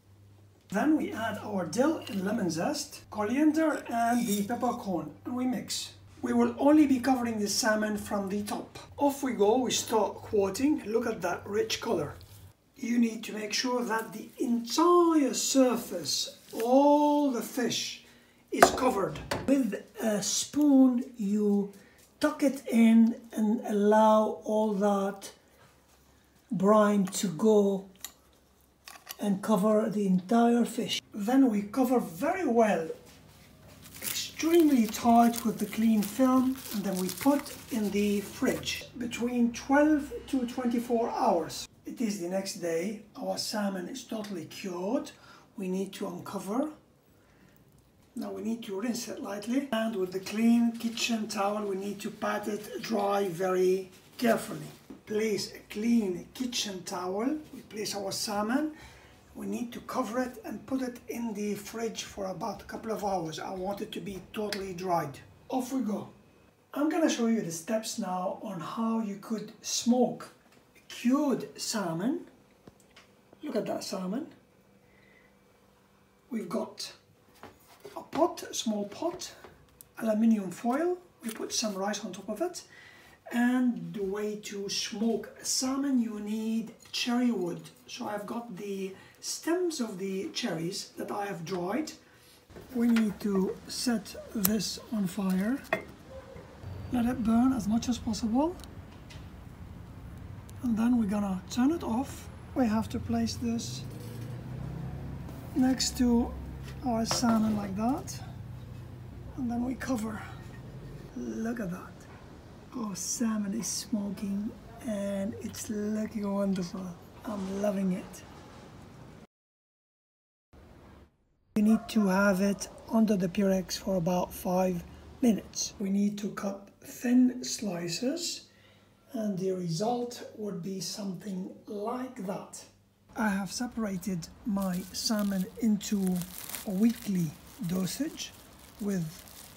Then we add our dill and lemon zest, coriander and the peppercorn and we mix. We will only be covering the salmon from the top. Off we go, we start quoting. Look at that rich color. You need to make sure that the entire surface, all the fish, is covered. With a spoon you tuck it in and allow all that brine to go and cover the entire fish. Then we cover very well, extremely tight with the clean film and then we put in the fridge between 12 to 24 hours. It is the next day, our salmon is totally cured. We need to uncover now we need to rinse it lightly and with the clean kitchen towel we need to pat it dry very carefully. Place a clean kitchen towel, we place our salmon, we need to cover it and put it in the fridge for about a couple of hours. I want it to be totally dried. Off we go. I'm gonna show you the steps now on how you could smoke cured salmon. Look at that salmon. We've got a pot, a small pot, aluminium foil, we put some rice on top of it, and the way to smoke salmon you need cherry wood. So I've got the stems of the cherries that I have dried. We need to set this on fire, let it burn as much as possible, and then we're gonna turn it off. We have to place this next to Oh, our salmon like that. And then we cover. Look at that. Our salmon is smoking and it's looking wonderful. I'm loving it. We need to have it under the Pyrex for about five minutes. We need to cut thin slices and the result would be something like that I have separated my salmon into a weekly dosage with